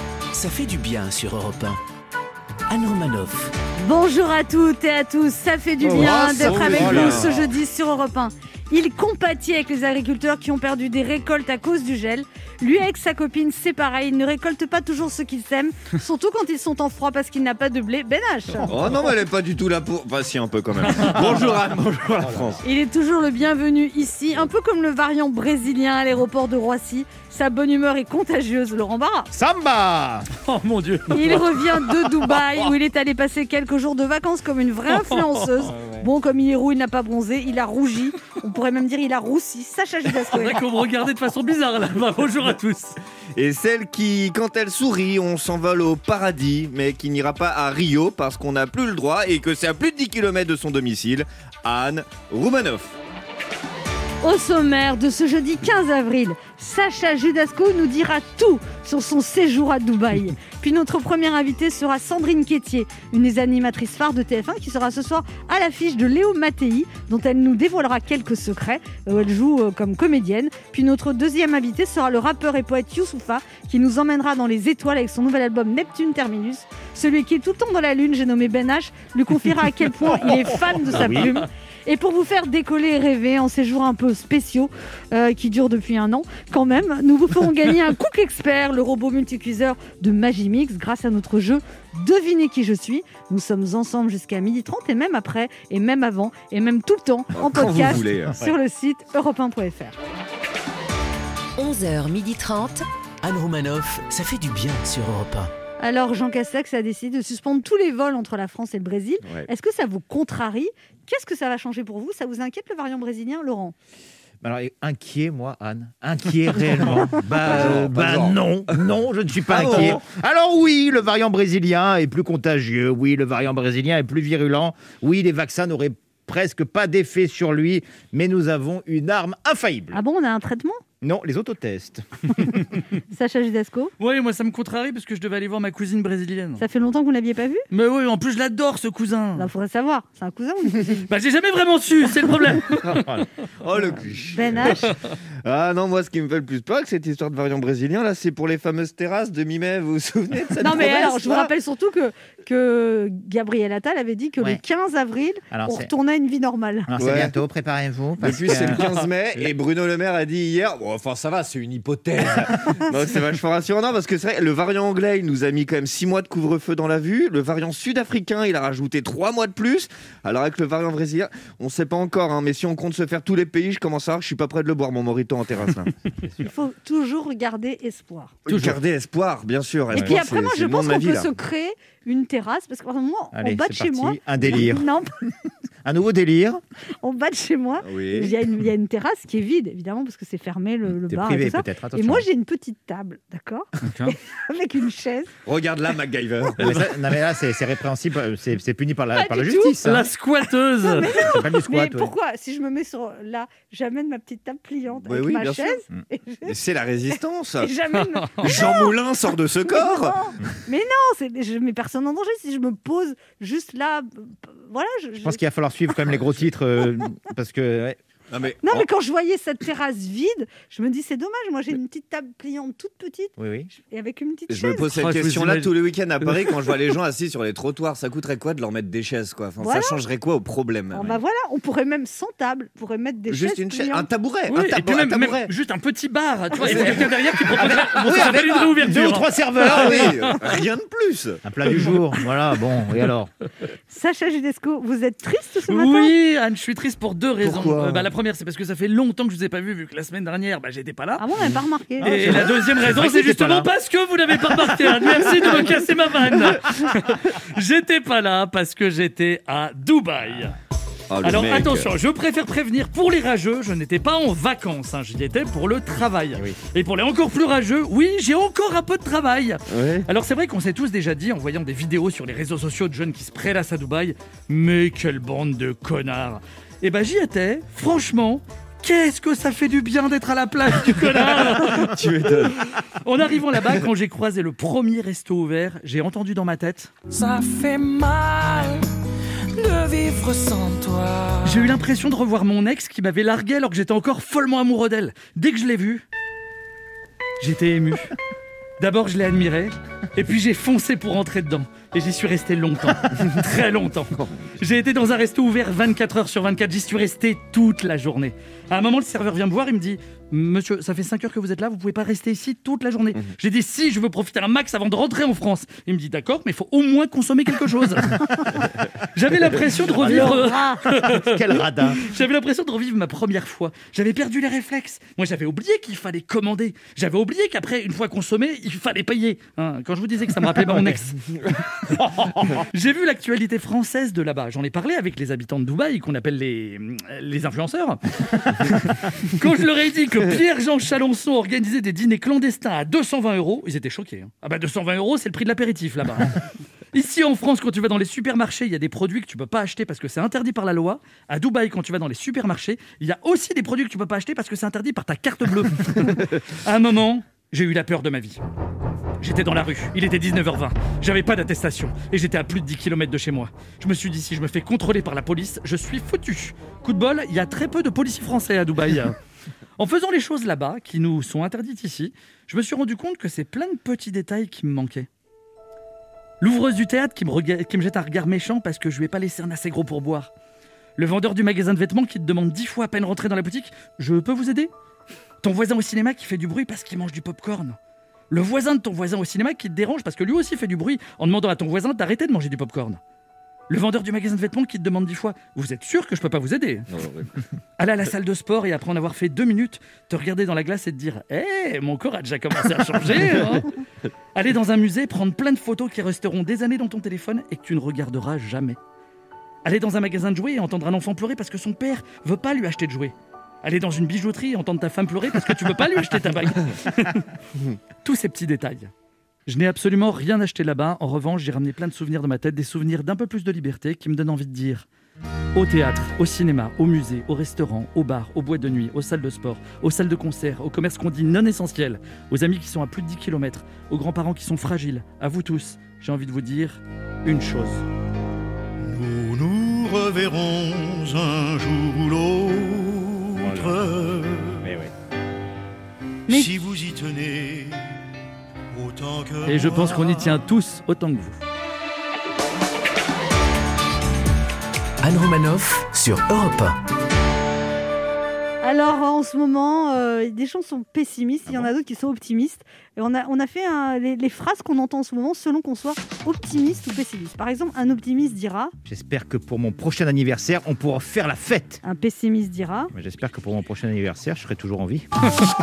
Ça fait du bien sur Europe 1. Anne Romanoff. Bonjour à toutes et à tous, ça fait du Oh, bien ah, d'être avec bien. ce jeudi sur Europe 1. Il compatit avec les agriculteurs qui ont perdu des récoltes à cause du gel. Lui avec sa copine, c'est pareil, il ne récolte pas toujours ce qu'ils aiment, surtout quand ils sont en froid parce qu'il n'a pas de blé. Ben H. Oh non, mais elle est pas du tout là pour. Enfin, si, un peu quand même. bonjour Anne, bonjour la France. Il est toujours le bienvenu ici, un peu comme le variant brésilien à l'aéroport de Roissy. Sa bonne humeur est contagieuse, Laurent Barra. Samba Oh mon dieu Il revient de Dubaï où il est allé passer quelques jours de vacances comme une vraie influenceuse. Bon, comme il est roux, il n'a pas bronzé, il a rougi. On pourrait même dire il a roussi. Sacha Judasco. C'est vrai qu'on me regardait de façon bizarre là. Bah, bonjour à tous. Et celle qui, quand elle sourit, on s'envole au paradis, mais qui n'ira pas à Rio parce qu'on n'a plus le droit et que c'est à plus de 10 km de son domicile, Anne Roumanoff. Au sommaire de ce jeudi 15 avril, Sacha Judasco nous dira tout sur son séjour à Dubaï. Puis notre première invitée sera Sandrine Quétier, une des animatrices phares de TF1 qui sera ce soir à l'affiche de Léo Mattei, dont elle nous dévoilera quelques secrets. où elle joue euh, comme comédienne. Puis notre deuxième invité sera le rappeur et poète Youssoufa, qui nous emmènera dans les étoiles avec son nouvel album Neptune Terminus. Celui qui est tout le temps dans la lune, j'ai nommé Ben H, lui confiera à quel point il est fan de sa plume. Et pour vous faire décoller et rêver en ces jours un peu spéciaux euh, qui durent depuis un an, quand même, nous vous ferons gagner un Cook Expert, le robot multicuiseur de Magimix, grâce à notre jeu Devinez qui je suis. Nous sommes ensemble jusqu'à 12h30 et même après, et même avant, et même tout le temps en Quand vous podcast voulez, hein. sur le site europe1.fr. 11h30. Anne Romanoff, ça fait du bien sur Europe Alors Jean Castex a décidé de suspendre tous les vols entre la France et le Brésil. Ouais. Est-ce que ça vous contrarie Qu'est-ce que ça va changer pour vous? Ça vous inquiète le variant brésilien, Laurent? Alors, inquiet, moi, Anne Inquiet réellement Bah, euh, bah non, non, je ne suis pas Ah inquiet. bon Alors oui, le variant brésilien est plus contagieux. Oui, le variant brésilien est plus virulent. Oui, les vaccins n'auraient presque pas d'effet sur lui, mais nous avons une arme infaillible. Ah bon, on a un traitement? Non, les autotests. Sacha Judasco Oui, moi ça me contrarie parce que je devais aller voir ma cousine brésilienne. Ça fait longtemps que vous ne l'aviez pas vu Mais oui, en plus je l'adore ce cousin. Il faudrait savoir. C'est un cousin ou une cousine Bah j'ai jamais vraiment su, c'est le problème. Oh le cul. Ben H. Ah non, moi ce qui me fait le plus peur avec cette histoire de variant brésilien, là, c'est pour les fameuses terrasses de mi-mai. Vous vous souvenez de cette Non mais promesse, alors, je vous là rappelle surtout que, que Gabriel Attal avait dit que le Ouais. 15 avril, Alors, on c'est- retournait à une vie normale. Alors Ouais. c'est bientôt, préparez-vous. Depuis, que- c'est le 15 mai et Bruno Le Maire a dit hier. Bon, enfin, ça va, c'est une hypothèse. Donc, c'est vachement rassurant. Non, parce que c'est vrai, le variant anglais, il nous a mis quand même 6 mois de couvre-feu dans la vue. Le variant sud-africain, il a rajouté 3 mois de plus. Alors, avec le variant brésilien, on sait pas encore, hein, mais si on compte se faire tous les pays, je commence à je suis pas prêt de le boire, mon morito en terrasse. Il faut toujours garder espoir. Garder espoir, bien sûr. Et Espoir, puis après, c'est- moi, c'est je le nom pense de ma qu'on vie, peut là. se créer une terrasse parce qu'en ce moment, Allez, en bas de chez parti. moi, Un délire. non, Un nouveau délire. en bas de chez moi, il Oui. y, a une, il y a une terrasse qui est vide, évidemment, parce que c'est fermé le, bar et tout ça. moi, j'ai une petite table, d'accord, avec une chaise. Regarde là, MacGyver. Non, mais, ça- non, mais là, c'est c'est répréhensible, c'est c'est puni par la, par la justice. hein. La squatteuse. Du Mais ouais. pourquoi Si je me mets sur là, j'amène ma petite table pliante Oui, avec oui, ma chaise Mm. je- Mais C'est la résistance. Jean Moulin sort de ce corps. Non, mais non, c'est, je mets personne en danger si je me pose juste là. p- Voilà. Je, Je pense qu'il va falloir suivre quand même les gros titres euh, parce que ouais. Non, mais, Non, mais quand je voyais cette terrasse vide, je me dis c'est dommage. Moi, j'ai une petite table pliante toute petite oui oui. et avec une petite Je chaise. me pose cette je question-là tous les week-ends à Paris quand je vois les gens assis sur les trottoirs. Ça coûterait quoi de leur mettre des chaises quoi? Enfin, Voilà. Ça changerait quoi au problème? Alors, bah voilà, on pourrait même sans table, on pourrait mettre des Juste chaises une chaise, un tabouret, Oui, un, et même tabouret. juste un petit bar, tu vois, il y a quelqu'un derrière qui propose. S'appelle une Deux ou réouverture. trois serveurs. Ah rien de plus. Un plat du jour. Voilà. Bon. Et alors? Sacha Judesco, vous êtes triste ce matin? Oui, Anne, je suis triste pour deux raisons. Pourquoi? Euh, bah, la première, c'est parce que ça fait longtemps que je vous ai pas vu, vu que la semaine dernière, bah, j'étais pas là. Ah bon, on n'avait pas remarqué. Et la deuxième raison, c'est justement parce que vous n'avez pas remarqué. Merci de me casser ma vanne. j'étais pas là parce que j'étais à Dubaï. Oh, le Alors mec. attention, je préfère prévenir pour les rageux, je n'étais pas en vacances, hein, j'y étais pour le travail. Oui. Et pour les encore plus rageux, oui, j'ai encore un peu de travail. Alors c'est vrai qu'on s'est tous déjà dit en voyant des vidéos sur les réseaux sociaux de jeunes qui se prélassent à Dubaï, mais quelle bande de connards. Et bah j'y étais, franchement. Qu'est-ce que ça fait du bien d'être à la place du connard Tu m'étonnes. En arrivant là-bas, quand j'ai croisé le premier resto ouvert, j'ai entendu dans ma tête Ça fait mal de vivre sans toi. J'ai eu l'impression de revoir mon ex qui m'avait largué alors que j'étais encore follement amoureux d'elle. Dès que je l'ai vue, j'étais ému. D'abord, je l'ai admiré, et puis j'ai foncé pour rentrer dedans. Et j'y suis resté longtemps, très longtemps. J'ai été dans un resto ouvert 24 heures sur 24, j'y suis resté toute la journée. À un moment, le serveur vient me voir, il me dit Monsieur, ça fait 5 heures que vous êtes là, vous pouvez pas rester ici toute la journée. J'ai dit Si, je veux profiter un max avant de rentrer en France. Il me dit D'accord, mais il faut au moins consommer quelque chose. J'avais l'impression de revivre. Quel radin J'avais l'impression de revivre ma première fois. J'avais perdu les réflexes. Moi, j'avais oublié qu'il fallait commander. J'avais oublié qu'après, une fois consommé, il fallait payer. Hein, quand je vous disais que ça me rappelait mon ex. J'ai vu l'actualité française de là-bas. J'en ai parlé avec les habitants de Dubaï, qu'on appelle les, les influenceurs. Quand je leur ai dit que Pierre-Jean Chalençon organisait des dîners clandestins à 220 euros, ils étaient choqués. hein. Ah bah 220 euros, c'est le prix de l'apéritif là-bas. Ici en France, quand tu vas dans les supermarchés, il y a des produits que tu peux pas acheter parce que c'est interdit par la loi. À Dubaï, quand tu vas dans les supermarchés, il y a aussi des produits que tu peux pas acheter parce que c'est interdit par ta carte bleue. à un moment, j'ai eu la peur de ma vie. J'étais dans la rue, il était 19h20, j'avais pas d'attestation et j'étais à plus de 10 km de chez moi. Je me suis dit, si je me fais contrôler par la police, je suis foutu. Coup de bol, il y a très peu de policiers français à Dubaï. En faisant les choses là-bas, qui nous sont interdites ici, je me suis rendu compte que c'est plein de petits détails qui me manquaient. L'ouvreuse du théâtre qui me, jette un regard méchant parce que je lui ai pas laissé un assez gros pourboire. Le vendeur du magasin de vêtements qui te demande dix fois à peine rentrer dans la boutique Je peux vous aider? Ton voisin au cinéma qui fait du bruit parce qu'il mange du popcorn. Le voisin de ton voisin au cinéma qui te dérange parce que lui aussi fait du bruit en demandant à ton voisin d'arrêter de manger du popcorn. Le vendeur du magasin de vêtements qui te demande dix fois Vous êtes sûr que je peux pas vous aider? Aller à la salle de sport et après en avoir fait deux minutes, te regarder dans la glace et te dire Hé, mon corps a déjà commencé à changer hein Aller dans un musée, prendre plein de photos qui resteront des années dans ton téléphone et que tu ne regarderas jamais. Aller dans un magasin de jouets et entendre un enfant pleurer parce que son père veut pas lui acheter de jouets. Aller dans une bijouterie et entendre ta femme pleurer parce que tu veux pas lui acheter ta bague. Tous ces petits détails. Je n'ai absolument rien acheté là-bas. En revanche, j'ai ramené plein de souvenirs dans ma tête, des souvenirs d'un peu plus de liberté qui me donnent envie de dire au théâtre, au cinéma, au musée, au restaurant, au bar, aux boîtes de nuit, aux salles de sport, aux salles de concert, aux commerces qu'on dit non essentiels, aux amis qui sont à plus de 10 km, aux grands-parents qui sont fragiles, à vous tous, j'ai envie de vous dire une chose. Nous nous reverrons un jour ou l'autre. Mais oui. Mais- Si vous y tenez Et je pense qu'on y tient tous autant que vous. Anne Romanoff sur Europe 1. Alors en ce moment, euh, des gens sont pessimistes, il y en a d'autres qui sont optimistes. Et on a, on a fait un- les, les phrases qu'on entend en ce moment selon qu'on soit optimiste ou pessimiste. Par exemple, un optimiste dira, J'espère que pour mon prochain anniversaire, on pourra faire la fête. un pessimiste dira, J'espère que pour mon prochain anniversaire, je serai toujours en vie.